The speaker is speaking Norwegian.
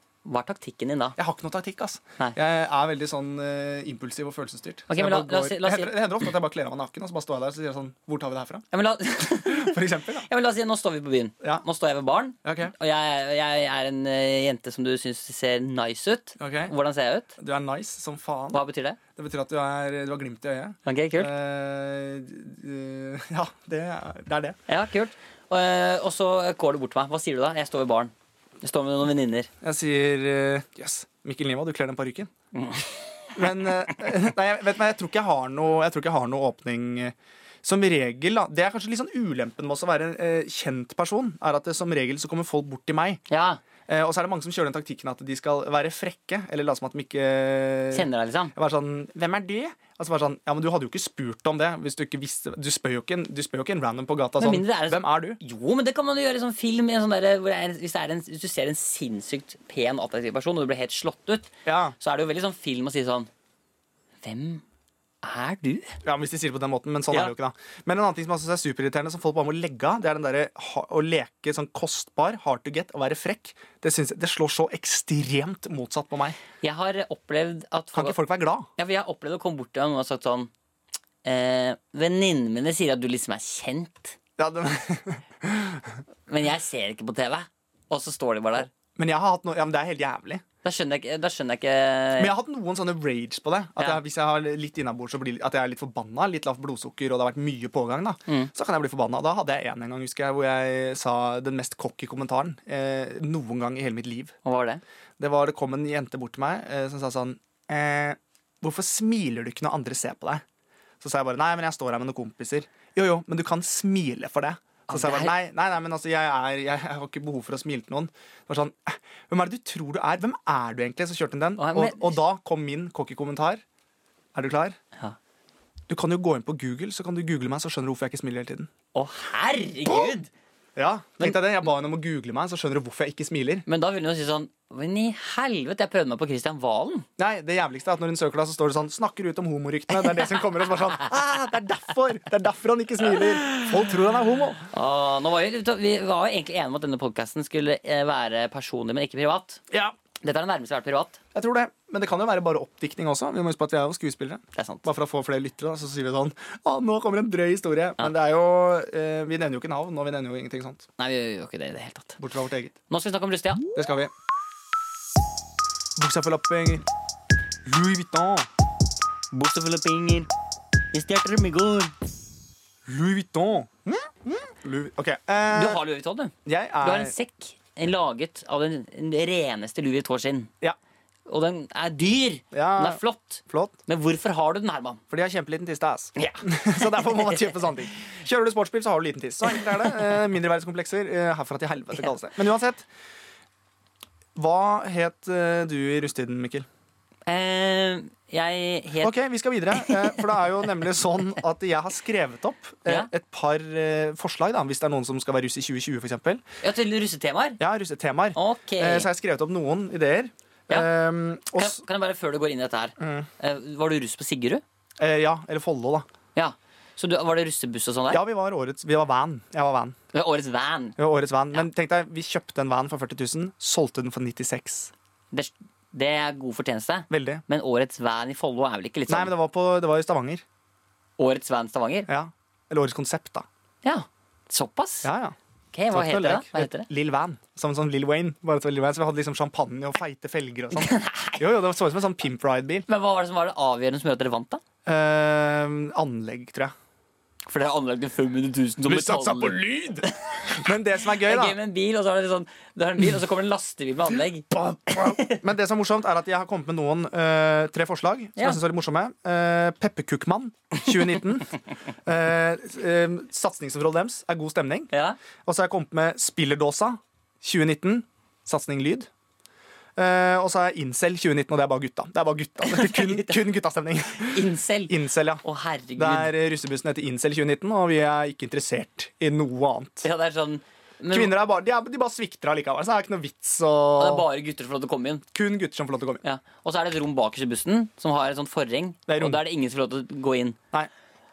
Hva er taktikken din da? Jeg har ikke noe taktikk. ass Nei. Jeg er veldig sånn eh, impulsiv og følelsesstyrt. Så Ok, jeg men la- bare la oss går- si- la oss det si- hender- det hender ofte at jeg bare kler av meg naken og så bare står jeg der og så sier jeg sånn Hvor tar vi det her fra? Ja, men la, ja, For eksempel. Da. men la oss si, nå står vi på byen Ja. Nå står jeg ved baren Ok. Og jeg, jeg er en eh, jente som du synes ser nice ut Ok. Hvordan ser jeg ut? Du er nice som faen. Hva betyr det? Det betyr at du, er, du har glimt i øyet. Ok, kult Eh, d- d- ja, det er, det er det. Ja, kult Og, eh, og så går du bort til meg Hva sier du da? Jeg står ved baren Jeg står med noen venninner Jeg sier eh, Jøss, Mikkel Niva, du kler den parykken. Mm. Men eh, nei, jeg, vet du hva, jeg tror ikke jeg har noe, jeg tror ikke jeg har noe åpning eh, som regel, da. Det er kanskje litt sånn ulempen med også å være en eh, kjent person. Er at eh, Som regel så kommer folk bort til meg. Ja, Eh, og så er det mange som kjører den taktikken at de skal være frekke. Eller late som at de ikke kjenner deg liksom Jeg var sånn, hvem er du? Og så var det sånn, ja, men du hadde jo ikke spurt om det hvis du ikke visste Du spør jo ikke en, du spør jo ikke en random på gata Men sånn, mindre det er det- hvem er du? Jo, men det kan man jo gjøre i sånn film i en sånn derre hvor det er, hvis, det er en, hvis du ser en sinnssykt pen og attraktiv person Og du blir helt slått ut Ja. så er det jo veldig sånn film å si sånn Hvem er du? ja, hvis de sier det på den måten, men sånn Ja. er det jo ikke da Men en annen ting som jeg synes er superirriterende, som folk bare må legge av, det er den derre ha- å leke sånn kostbar, hard to get, å være frekk. Det, synes, jeg- det slår så ekstremt motsatt på meg. Jeg har opplevd at Kan ikke folk være glad? ja, for Jeg har opplevd å komme bort til meg og noen har sagt sånn eh, Venninnene mine sier at du liksom er kjent, Ja, det, men jeg ser ikke på TV. og så står de bare der. Men jeg har hatt noe, ja, men det er helt jævlig. Da skjønner jeg ikke, da skjønner jeg Men ikke jeg har hatt noen sånne rage på det. At Eh, Ja. jeg, hvis jeg har litt innabords og blir, at jeg er litt forbanna, litt lavt blodsukker og det har vært mye pågang, da, så kan jeg bli forbanna. Da hadde jeg en en gang husker jeg, hvor jeg sa den mest cocky kommentaren eh, noen gang i hele mitt liv. Hva var det? Det var det kom en jente bort til meg eh, som sa sånn eh, Hvorfor smiler du ikke når andre ser på deg? Så sa jeg bare nei, men jeg står her med noen kompiser. Jo jo, men du kan smile for det. Så sa jeg bare det nei, nei, nei men altså, jeg, er, jeg har ikke behov for å smile til noen. Det var sånn, «Eh, Hvem er det du tror du er? Hvem er du egentlig? Så kjørte hun den. Å, jeg- Og, og da kom min cocky kommentar. Er du klar? Ja. Du kan jo gå inn på Google, så kan du google meg, så skjønner du hvorfor jeg ikke smiler hele tiden. Å, herregud! Ja, tenkte Jeg det. Jeg ba henne om å google meg, så skjønner du hvorfor jeg ikke smiler. Men da ville hun jo si sånn Men i helvete, jeg prøvde meg på Christian Valen. Nei, det jævligste er at når hun søker deg, så står det sånn Snakker ut om homoryktene. Det er det som kommer og så bare sånn ah, Det er derfor! Det er derfor han ikke smiler! Folk tror han er homo. Å, nå var vi, vi var jo egentlig enige om at denne podkasten skulle eh, være personlig, men ikke privat. Ja. Dette er det nærmeste vi har vært privat. Jeg tror det. Men det kan jo være bare oppdiktning også. Vi må huske på at vi er jo skuespillere. Det er sant. Bare for å få flere lyttere, da, så sier vi sånn Å, nå kommer en drøy historie. Men det er jo eh, Vi nevner jo ikke navn, og vi nevner jo ingenting sånt. Nei, vi gjør jo ikke det i det hele tatt. Bortsett fra vårt eget. Nå skal vi snakke om brystet, ja. Det skal vi. Buksa full av penger. Louis Vuitton. Buksa full av penger. Jeg stjal dem i går. Louis Vuitton. Louis... OK. eh, Mm, Du har Louis Vuitton, du. jeg Du har er en sekk laget av den reneste Louis Vuitton-skinn. Ja. Og den er dyr. Ja. Den er flott. Flott. Men hvorfor har du den, Herman? For de har kjempeliten tiss, ass. Ja. så derfor må man kjøpe sånne ting. Kjører du sportsbil, så har du liten tiss. Så enkelt er det. Eh, Mindreverdskomplekser eh, herfra til helvete kalles det. Men uansett. Hva het eh, du i rusttiden, Mikkel? Eh, jeg het Ok, Vi skal videre. eh, For det er jo nemlig sånn at jeg har skrevet opp eh, Ja. et par eh, forslag, da, hvis det er noen som skal være russ i 2020, f.eks. Ja, til russetemaer? Ja, russetemaer. Ok. Eh, Så jeg har skrevet opp noen ideer. Ja. Eh, og Kan, s- kan jeg bare, før du går inn i dette her Mm. eh, Var du russ på Siggerud? eh, ja, eller Follo, da. Ja. Så du, var det russebuss og sånn der? Ja, vi var årets Vi var van. Jeg var van. Det var Årets van. Vi var årets van. Men tenk deg, vi kjøpte en van for 40 000, solgte den for 96 Det, det er god fortjeneste. Veldig. Men årets van i Follo er vel ikke litt Nei, sånn men det var, på, det var i Stavanger. Årets van Stavanger? Ja. Eller årets konsept, da. Ja. Såpass? Ja, ja. Ok, hva Takk for heter, det, lek. da? hva heter det? Lil Van. Som, som Lil Wayne. Bare at det var Lil Wayne. Så vi hadde liksom champagne og feite felger og sånn. Jo, jo, det så ut som en sånn Pimp Ride-bil. Men hva var det som var det avgjørende som gjorde at dere vant, da? Eh, anlegg, tror jeg. For dere har anlagt en 500 000 som betaler. lyd! Men det som er gøy, Det er da gøy med en bil, og så er det sånn, det er en bil, og så kommer det en lastebil med anlegg. Men det som er morsomt, er at jeg har kommet med noen eh, tre forslag som Ja. jeg synes er litt morsomme. Uh, Pepperkukkmann 2019. Eh, eh, Satsingsforholdet deres er god stemning. Ja. Og så har jeg kommet med Spillerdåsa 2019. Satsing lyd. Eh, og så har jeg Incel 2019, og det er bare gutta. Det er bare gutta. Det er kun, kun guttastemning. Incel. Incel, ja. Å, herregud. Det er eh, russebussen heter Incel 2019, og vi er ikke interessert i noe annet. Ja, det er sånn men, Kvinner er bare, de, er, de bare svikter allikevel, så det er ikke noe vits å Og det er bare gutter som får lov til å komme inn. Kun gutter som får lov til å komme inn. Ja. Og så er det et rom bakerst i bussen som har et sånt forheng. Det er Og rom. da er det ingen som får lov til å gå inn. Nei.